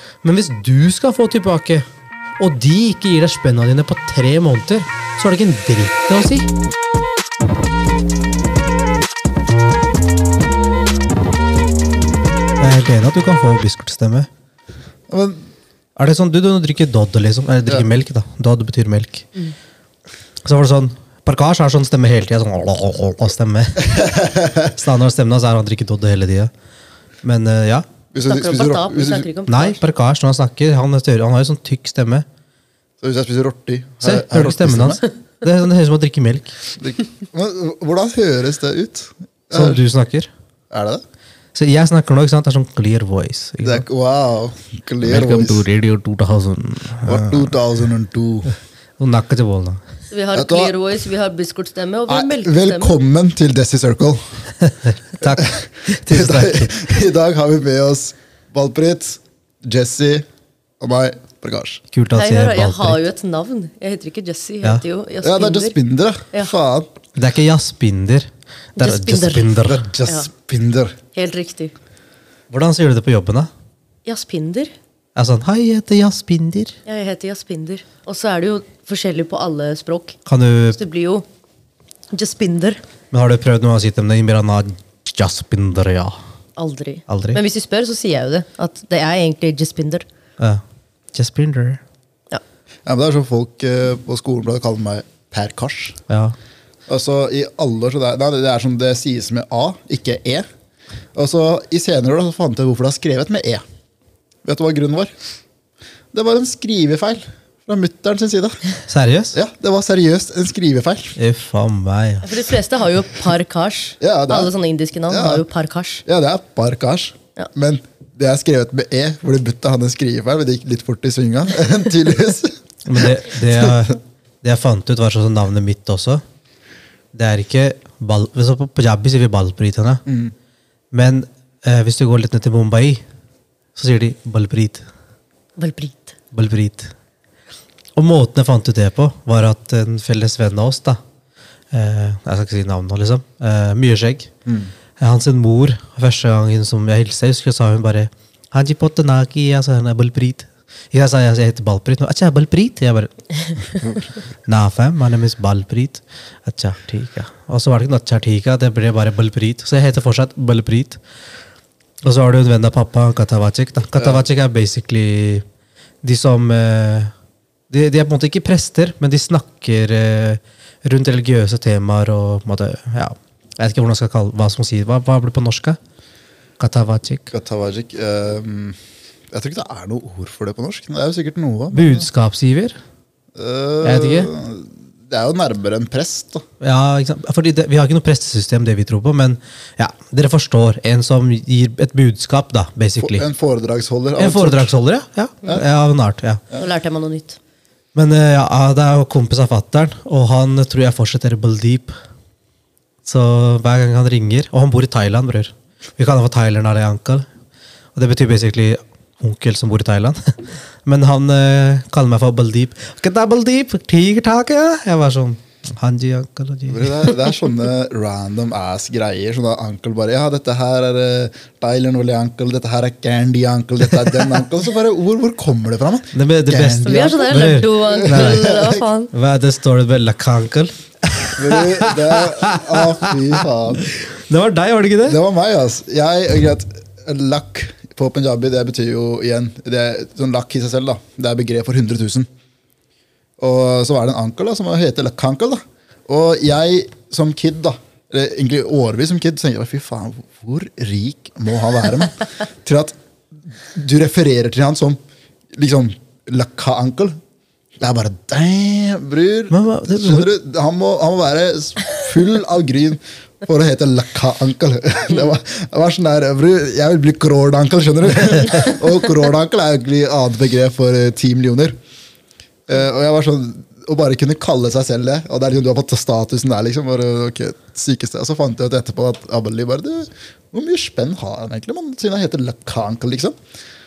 Men hvis du skal få tilbake, og de ikke gir deg spenna dine på tre måneder, så har det ikke en dritt å si. Jeg er helt enig at du kan få biskortstemme. Men Er det sånn, du, du drikker Dodd, liksom? Eller drikker Ja. melk, da. Dodd betyr melk. Så var det sånn Parkasj har sånn stemme hele tida. Sånn stemme. Standard stemmen hans er han drikker Dodd hele tida. Men uh, ja. Snakker om du, snakker ikke om Nei, Parkasj. Når han snakker, han, er større, han har jo sånn tykk stemme. så hvis jeg spiser rorti Se, er- er hører du stemmen hans? Det er sånn, det høres ut som å drikke melk. Men, hvordan høres det ut? Som du snakker. Er det det? Så jeg snakker nå, ikke sant? Det er sånn clear voice. Ikke det er, wow. Clear Welcome to. Radio 2000. What 2002. Og nakka til bollen. Vi har clear voice, vi har biskortstemme, og vi har melkestemme. velkommen til Desi Circle. Takk. I Tusen dag, takk. I dag har vi med oss Valprit, Jesse og meg, Prakash. Kult at Hei, jeg hør, jeg har jo et navn. Jeg heter ikke Jesse, jeg Ja. heter jo Ja, det er Jaspinder. Ja. Faen. Det er ikke Jaspinder. Det er Jaspinder. Jaspinder. Det er Jaspinder Binder. Helt riktig. Hvordan sier du det på jobben, da? Jaspinder. Jeg er sånn, Hei, jeg heter Jaspinder. Ja, jeg heter Jaspinder. Og så er det jo forskjellig på alle språk. Kan du, Så det blir jo Jaspinder. men Har du prøvd noe å si til dem? Imirana Jaspinder, ja. Aldri. Aldri? Men hvis de spør, så sier jeg jo det. At det er egentlig Jaspinder. ja. Jaspinder. Ja. Ja, men det er sånn folk eh, på skolen kaller meg Per Kars. Ja. Altså, i alle år så det, er, nei, det er som det sies med A, ikke E. Og så I senere år da, så fant jeg hvorfor det er skrevet med E. Vet du hva grunnen var? Det var en skrivefeil fra mutter'n sin side. Seriøst? Ja, Det var seriøst en skrivefeil. Uff a meg. For de fleste har jo parkash. Ja, det er- Alle sånne indiske navn Ja. har jo parkash. Ja, det er parkasj. Ja. Men det er skrevet med E, hvor det butta hadde en skrivefeil. Men det gikk litt fort i svinga. tydeligvis. Men det, det, jeg, det jeg fant ut, var sånn som navnet mitt også. Det er ikke bal, hvis På punjabi sier vi balpritene. Men eh, hvis du går litt ned til Mumbai, så sier de 'Balprit'. Balprit. Balprit. Og måten jeg fant ut det på, var at en felles venn av oss da, eh, Jeg skal ikke si navnet nå, liksom. Eh, Myrskjegg. Mm. Eh, hans mor, første gangen som jeg hilste, husker, sa hun bare Hanji Pottenaki, altså, sa er Balprit. Jeg sa jeg, heter Balprit. Acha, Balprit? Jeg bare «Nafem, my name is Balprit. Acha, tika. Og så var det ikke noe acha, tika. Det ble bare Balprit. Så jeg heter fortsatt Balprit. Og så har du en venn av pappa, Katawachik. da. Katawachik er basically de som eh, de, de er på en måte ikke prester, men de snakker eh, rundt religiøse temaer og på en måte, ja, Jeg vet ikke hvordan jeg skal kalle hva som sier Hva, hva blir på norsk? da? Katawachik. Katawajik. ehm, jeg tror ikke det er noe ord for det på norsk. Det er jo sikkert noe. men, Budskapsgiver? Uh, Jeg vet ikke. Det er jo nærmere en prest. da. Ja, ikke sant? Fordi det, Vi har ikke noe prestesystem, det vi tror på, men ja, dere forstår. En som gir et budskap, da, basically. En foredragsholder. En foredragsholder, ja. ja. ja. Av en art, ja. Nå lærte jeg meg noe nytt. Men eh, ja, det er jo kompis av fatteren, og han tror jeg fortsetter Baldeep. Så hver gang han ringer Og han bor i Thailand, bror. Vi kaller ha for Thailand Ali Uncle. Og det betyr basically onkel som bor i Thailand. Men han eh, kaller meg for Baldeep. Kata Baldeep, tiger tak, ja? Jeg var sånn Hanji uncle. og Det er, det er sånne random ass greier. Sånn at uncle bare Ja, dette her er uh, Thailand Oli uncle, dette her er Candy uncle, dette er den uncle. Så bare, hvor, hvor kommer det fra, man? Det, be- det beste Vi har sånn laddo, uncle, hva faen. Hva er det står det vel Lakankel? Men det, det Å, fy faen. Det var deg, var det ikke det? Det var meg, altså. Jeg, greit, Lakk på punjabi, det betyr jo igjen det er, sånn Lakk i seg selv, da. Det er begrep for 100 000. Og så var det en ankel da, som heter Lakkankel. da. Og jeg som kid, da, eller egentlig årevis som kid, tenkte jeg fy faen, hvor rik må han være? med? Til at du refererer til han som liksom Lakka-ankel. Det er bare damn, bror. Skjønner du? Han må, han må være full av gryn for å hete Lakka-ankel. Det, var- det var sånn der, Jeg vil bli crore-ankel, skjønner du? Og crore-ankel er egentlig et annet begrep for eh, ti millioner. Eh, og jeg var sånn, Å bare kunne kalle seg selv det, og det er liksom du har fått statusen der, liksom. Bare, ok, sykeste. Og så fant jeg ut etterpå at Abeli bare du, Hvor mye spenn har han egentlig, man, siden han heter Lakka-ankel, liksom?